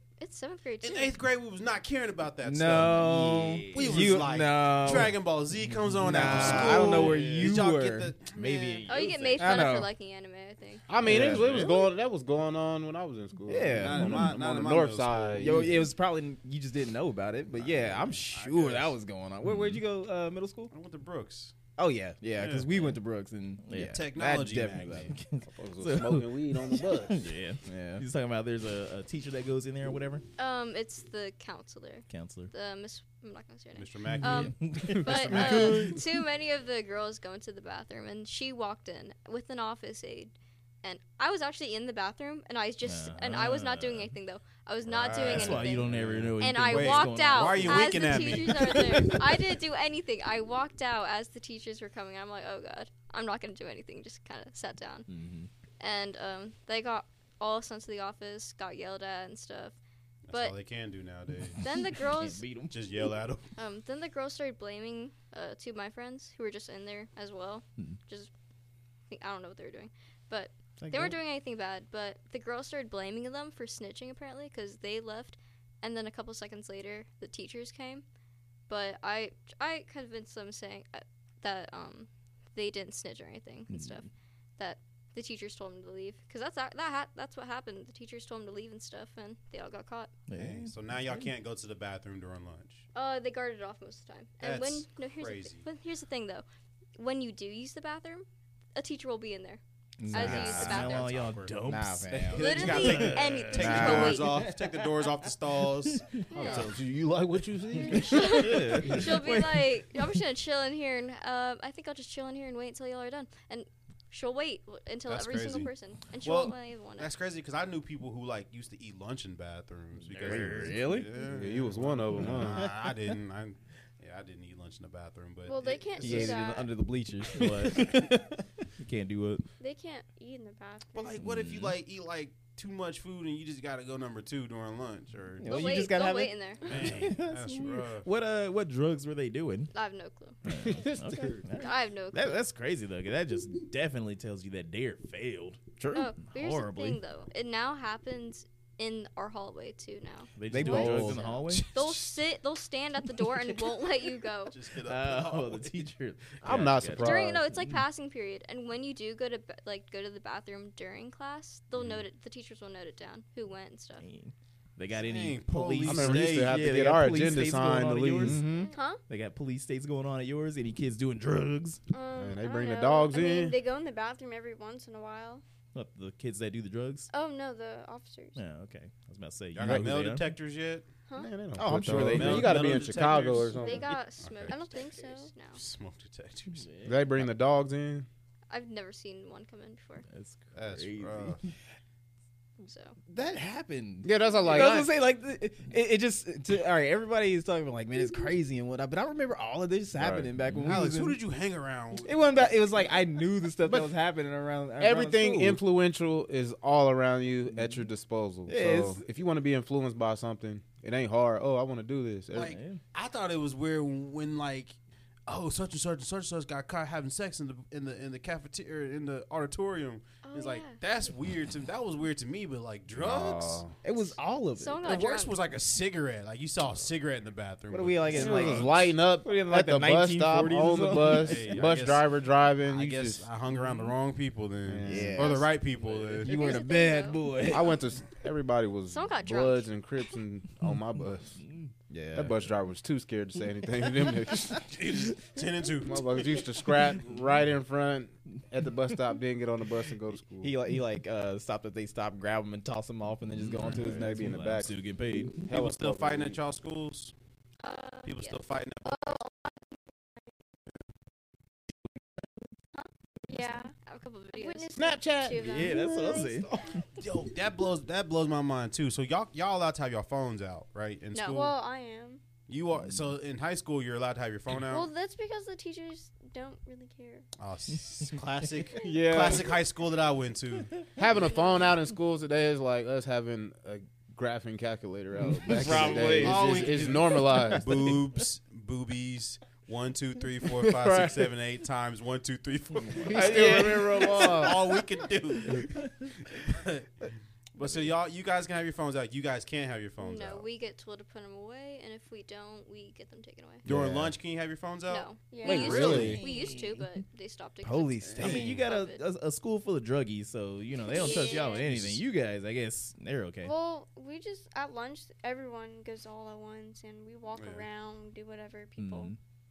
it's seventh grade too. In eighth grade, we was not caring about that stuff. No, We was you like, no. Dragon Ball Z comes on after Nah, school. I don't know where Did you y'all were. Get the, Maybe. Oh, you get made. made fun I of know. for liking anime, I think. I mean, it was, it was Yeah. going. That was going on when I was in school. Yeah. Not on, in the- my- on not in the my middle north school. side. Yo, it was probably you just didn't know about it, but yeah, I'm sure guess. that was going on. Where, where'd you go? Uh, middle school? I went to Brooks. Oh yeah, yeah, because Yeah. we went to Brooks and Yeah. yeah, that Technology definitely magazine. was Motherfuckers was So- smoking weed on the bus. Yeah. happening. Yeah, He's talking about there's a, a teacher that goes in there or whatever. Um, it's the counselor, Counselor. the Miss. I'm not gonna say her name. Mr. Mackey. Um, But uh, Mackey. too many of the girls go into the bathroom, and she walked in with an office aide, and I was actually in the bathroom, and I just and I was not doing Ah. anything though. I was not uh, doing Right. That's anything. why you don't ever know. and anything I what's walked going on. out. Why are you as winking the at me? teachers are there. I didn't do anything. I walked out as the teachers were coming. I'm like, oh god, I'm not gonna do anything. Just kind of sat down. Mhm. and um, they got all sent to the office, got yelled at and stuff. That's but- all they can do nowadays. Then the Can't girls, beat 'em. Just yell at them. um, then the girls started blaming uh, two of my friends who were just in there as well. Hmm. Just I don't know what they were doing, but they weren't doing anything bad. But the girls started blaming them for snitching apparently because they left, and then a couple seconds later the teachers came. But I I convinced them saying uh, that um they didn't snitch or anything and stuff. That the teachers told them to leave because that's that ha- that's what happened. The teachers told them to leave and stuff, and they all got caught. Yeah. Dang, So now y'all can't go to the bathroom during lunch. Uh, they guarded it off most of the time. And when That's no, here's the, crazy. thi- but here's the thing though, when you do use the bathroom, a teacher will be in there. I was used to Smell all bathrooms. y'all awkward. dumps. Nah, fam. Literally take- anything. Take Nah. the But doors wait, off. Take the doors off the stalls. yeah. you, you like what you see? She'll be like, I'm just gonna chill in here, and um, I think I'll just chill in here and wait until y'all are done. And she'll wait w- until That's every single crazy. person, and she Well, won't let anyone. in. That's crazy because I knew people who like used to eat lunch in bathrooms because Really? Yeah. you was one of them, huh? Nah, I didn't. I yeah, I didn't eat lunch in the bathroom, but Well, they it- can't He do ate it in- that. under the bleachers. You can't do it. They can't eat in the bathroom. But like, what if you like eat like too much food and you just gotta go number two during lunch or? Yeah, But well, wait, you just gotta don't have wait it. in there. Man, that's weird. rough. What uh, what drugs were they doing? I have no clue. Okay. I have no clue. That, that's crazy though. 'cause that just definitely tells you that Dare failed. True. No, but Oh, here's the Horribly. thing though. It now happens in our hallway too. Now They, just They do do drugs all in the that. hallway. they'll sit, they'll stand at the door and won't let you go. Just hit Uh, up. oh, the teacher. I'm Gotcha, not gotcha. surprised. During no, Mm-hmm. it's like passing period, and when you do go to ba- like go to the bathroom during class, they'll note it. The teachers will note it down who went and stuff. Dang. They got any Dang, police? police I remember we used to state- have to yeah, they get got our police agenda states going signed on to at yours? leave. Mm-hmm. Mm-hmm. Huh? They got police states going on at yours. Any kids doing drugs? Um, they I don't bring the know. dogs I in. Mean, they go in the bathroom every once in a while. What, the kids that do the drugs? Oh no, the officers. Yeah, okay. I was about to say. You Y'all know got who mail they are. detectors yet? Huh? Man, they don't Oh, I'm put sure those- they Man, do. You got to be Metal in Chicago or detectors. something. They They, got smoke. I don't think so. detectors now. Smoke detectors. bring the dogs in. I've never seen one come in before. That's That's crazy. rough. So That happened. Yeah, that's a like. I was gonna say like th- it, it just to, all right. Everybody is talking about like man, it's crazy and whatnot. But I remember all of this happening back when Alex, we who was. did you hang around? with? in, it wasn't. About, it was like I knew the stuff that was happening around, around Everything school. influential is all around you at your disposal. Yes. So if you want to be influenced by something, it ain't hard. Oh, I want to do this. Every- Like, I thought it was weird when, when, like, oh, such and such and such and such got caught having sex in the in the in the cafeteria in the auditorium. Oh, it's like yeah. that's weird to that was weird to me, but like drugs. Aw. It was all of it. someone The got worst drunk. was like a cigarette. Like you saw a cigarette in the bathroom. What are we like It in was like? just lighting up What are you in, at like, the, the bus stop 1940s or on the something? bus. Hey, I bus guess- driver driving. I You guess just- I hung around the wrong people then, Yeah. or the right people then. you were Here's the a thing, bad though. boy. I went to. s- Everybody was Someone got drunk. Bloods and Crips and on my bus. Yeah. That bus driver was too scared to say anything to them. niggas. Ten and two. Motherfuckers used to scrap right in front at the bus stop, then get on the bus and go to school. He like he like uh, stopped at they stop, grab him and toss him off, and then just go on to his They next be in the one. back. Still getting paid. People still fighting at y'all schools. Uh, People yeah. still fighting. Yeah. I have a couple of I videos. witnessed Snapchat. two of them. Yeah, that's what I'm saying. At- Yo, that blows. That blows my mind too. So y'all y'all allowed to have your phones out, right? In No. school, Well, I am. you are. So in high school, you're allowed to have your phone out. Well, that's because the teachers don't really care. Oh, s- classic, Yeah. classic high school that I went to. Having a phone out in school today is like us having a graphing calculator out. Back Probably. In the day. It's, All just- we it's can- normalized. Boobs, boobies. One, two, three, four, five, six, seven, eight times. One, two, three, four. I still remember them all. all we can do. but so y'all, you guys can have your phones out. You guys can't have your phones no, out. we get told to put them away, and if we don't, we get them taken away. During Yeah. lunch, can you have your phones out? No. Yeah. we Wait, used really? To, we used to, but they stopped it. 'cause Holy it's- state. I mean, you got a, a, a school full of druggies, so you know they don't touch y'all with Yeah. anything. You guys, I guess, they're okay. Well, we just at lunch everyone goes all at once and we walk Yeah. around, do whatever people. Mhm.